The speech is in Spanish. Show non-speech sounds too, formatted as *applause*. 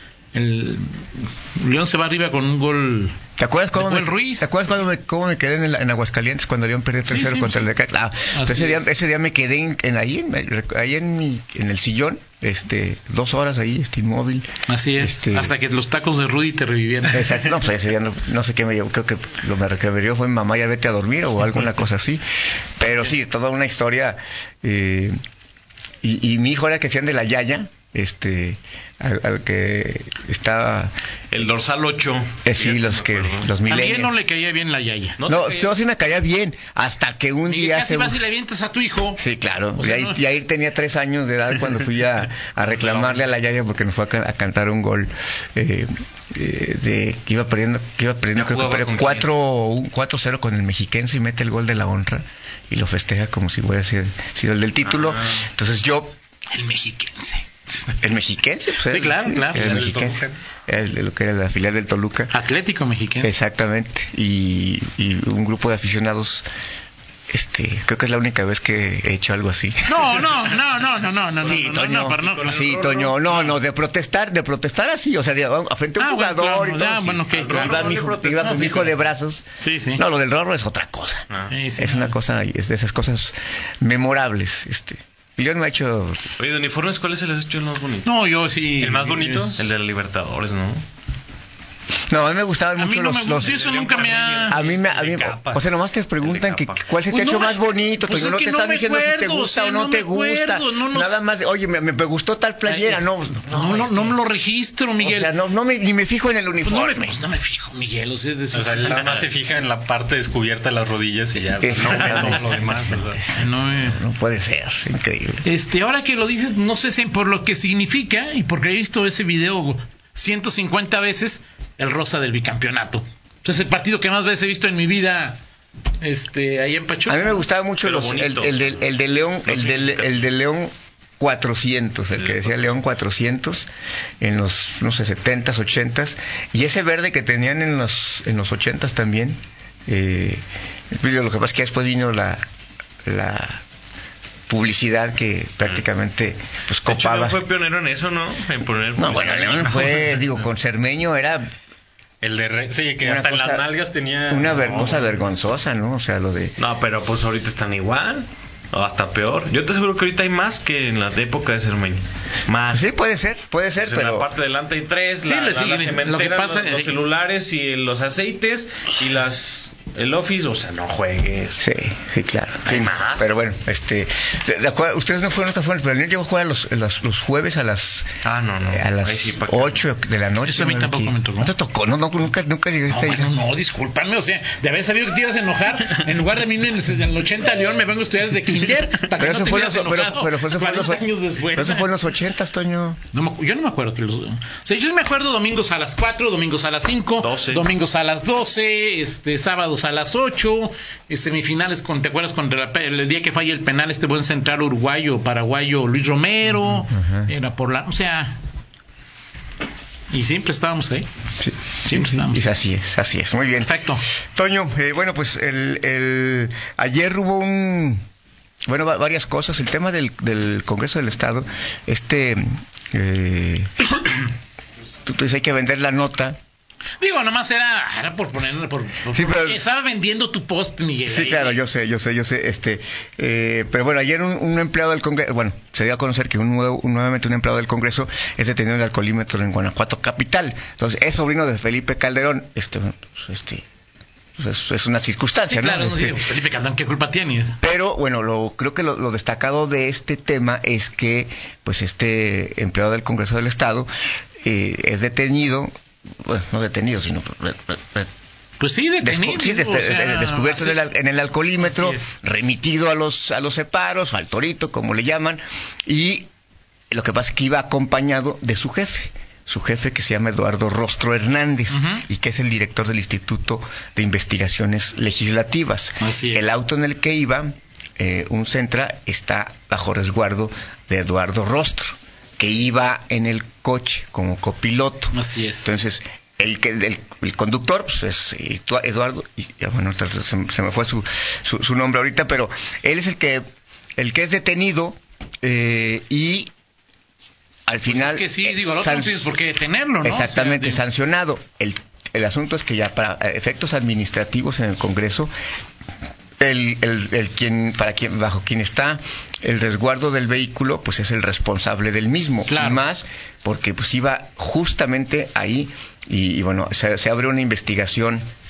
el León se va arriba con un gol. ¿Te acuerdas cómo, de me, Joel Ruiz. ¿te acuerdas cuando me, cómo me quedé en, el- en Aguascalientes cuando León perdió 3-0 Sí, sí, contra el sí. Necaxa? Ah, pues Así ese, día, es. ese día me quedé en, en ahí, en, mi- ahí en, mi- en el sillón, este, dos horas ahí, este, inmóvil. Así es. Este- Hasta que los tacos de Rudy te revivieron. Exacto, no, pues ese día no, no sé qué me llevó, creo que lo me- que me dio fue mamá ya vete a dormir o alguna cosa así. Pero sí, toda una historia. eh, y, y mi hijo era que sean de la Yaya, este, al, al que estaba, El dorsal 8. eh, sí, Fíjate, los me que, acuerdo. los A Miguel no milenios. le caía bien la yaya. No No, te creas. yo sí me caía bien, hasta que un Miguel, día casi se... vas y le avientas a tu hijo. Sí, claro. O sea, y, ahí, no- y ahí tenía tres años de edad cuando fui a, *laughs* a reclamarle a la Yaya porque nos fue a, ca- a cantar un gol eh, eh, de que iba perdiendo, que iba perdiendo, Ya creo que jugaba perdió con 4 un 4-0 con el mexiquense y mete el gol de la honra y lo festeja como si hubiera sido, sido el del título. Ah. Entonces yo, El mexiquense. el mexiquense, pues, era- claro, claro, era el era del mexiquense, Toluca. era el de lo que era la filial del Toluca. Atlético mexiquense. Exactamente. Y, y un grupo de aficionados, este, creo que es la única vez que he hecho algo así. No, no, no, no, no, no, no, Sí, no, no, Toño. no, pero no, no. sí, Toño. No, no, de protestar, de protestar así, o sea, de, a- frente a un Ah, bueno, jugador claro, y todo. ya, sí. bueno, ok, Iba claro. mi hijo- iba con mi hijo de brazos. Sí, sí. No, lo del rorro es otra cosa. Ah. Sí, sí, es no. una cosa, es de esas cosas memorables, este. Y yo no he hecho Oye, de uniformes, ¿cuál es el hecho el más bonito? No, yo sí. ¿El más bonito? El de la Libertadores, ¿no? No, a mí me gustaban A mí mucho no los, me los- gusta, eso nunca me ha... a mí me, a El de mí, capa. o sea, nomás te preguntan El que de capa. cuál se te Pues ha hecho no me- más bonito, pues Toño, es no que te no están me diciendo si te acuerdo, gusta sí, o no, no te me gusta. acuerdo, no nos- Nada más, de, oye, me, me gustó tal playera, no, No, no, este, no me lo registro, Miguel. O sea, no, no me, ni me fijo en el Pues no, uniforme. me, pues no me fijo, Miguel. O sea, es decir, O sea, él nada más se fija en la parte descubierta de las rodillas y ya. o *laughs* sea, Es- no ve todo lo demás. o sea. no me- No puede ser, increíble. Este, ahora que lo dices, no sé si por lo que significa y porque he visto ese video 150 veces, el rosa del bicampeonato. Pues es el partido que más veces he visto en mi vida, este, ahí en A Pachuca. mí me gustaba mucho Pero los- el, bonito. el del- el de León, el del- el de León 400, el que decía León 400 en los no sé 70s, 80s y ese verde que tenían en los en los 80s también. eh, digo, lo que pasa es que después vino la la publicidad que prácticamente pues Mm. De hecho, copaba. León fue pionero en eso, ¿no? En poner. No, bueno, León fue, digo, con Cermeño era El de re- sí, que Una hasta en cosa- las nalgas tenía. una ver- No, cosa vergonzosa, ¿no? O sea, lo de No, pero pues ahorita están igual. O hasta peor. Yo te aseguro que ahorita hay más que en la de época de Cermeño. Más. Sí, puede ser, puede ser, Ah, Pues en la pero parte delante hay tres, Sí, la, le la- la siguen. Lo que cementera, pasa- los, los celulares y los aceites y las el office, o sea, no juegues. Sí, sí, claro. Hay Sí, más. Pero bueno, este, de- de acuerdo, ustedes no fueron, no fueron, pero el niño llegó a jugar los, los, los jueves a las Ah, no, no. eh, a las Ahí sí, pa' acá. 8 de la noche. Eso a mí ¿no? tampoco Aquí. me tocó. No te tocó, no, no, nunca, nunca llegué este No, hasta ahí. bueno, no, discúlpame, o sea, de haber sabido que te ibas a enojar, en lugar de mí en el, en el 80 León me vengo a estudiar desde kinder para que Pero no eso te fue hubieras en los- pero- enojado pero eso fue en los- 40 años después. pero eso fue en los 80, Toño. No me acu- yo no me acuerdo que los. O sea, yo sí me acuerdo domingos a las 4, domingos a las 5, 12. domingos a las 12, este, sábados a las 8, eh, semifinales, con, ¿te acuerdas? Contra la pe- el día que falla el penal, este buen central uruguayo, paraguayo, Luis Romero. ajá. Era por la. O sea. Y siempre estábamos ahí. Sí, Siempre estábamos. Y así es, así es. Muy bien. Perfecto. Toño, eh, bueno, pues el, el- ayer hubo un... Bueno, va- varias cosas. El tema del, del Congreso del Estado, *coughs* este... eh, tú, tú dices, hay que vender la nota Digo, nomás era, era por poner. Por, por- Sí, pero- Estaba vendiendo tu post, Miguel. Sí, ahí. claro, yo sé, yo sé, yo sé. Este, eh, pero bueno, ayer un, un empleado del Congreso, bueno, se dio a conocer que un nuevo- un- nuevamente un empleado del Congreso es detenido en el alcoholímetro en Guanajuato capital. Entonces, es sobrino de Felipe Calderón. Este, pues, este, pues, es, es una Sí, circunstancia, ¿no? claro, no Este, digo, Felipe Caldán, ¿qué culpa tienes? pero bueno, lo, creo que lo, lo destacado de este tema es que, pues, este empleado del Congreso del Estado eh, es detenido, bueno, no detenido, sino re- re- re- Pues sí, detenido. Descu- sí, des- o sea, eh, descubierto así- en el, al- en el alcoholímetro, Así es. remitido a los, a los separos, al torito, como le llaman, y lo que pasa es que iba acompañado de su jefe, su jefe que se llama Eduardo Rostro Hernández Ujú. y que es el director del Instituto de Investigaciones Legislativas. Así es. El auto en el que iba, eh, un Centra, está bajo resguardo de Eduardo Rostro, que iba en el coche como copiloto. Así es. Entonces, el, que- el, el conductor pues, es Itua- Eduardo, y ya, bueno, se, se me fue su, su- su nombre ahorita, pero él es el que, el que es detenido eh, y al final... Pues Es que sí, eh, digo, al otro no sanc- tienes por qué detenerlo, ¿no? Exactamente, O sea, digo, sancionado. El, el asunto es que ya para efectos administrativos en el Congreso, el, el- el quien, para quien, bajo quien está el resguardo del vehículo, pues es el responsable del mismo. Claro. Y más porque pues iba justamente ahí y, y, bueno, se, se abre una investigación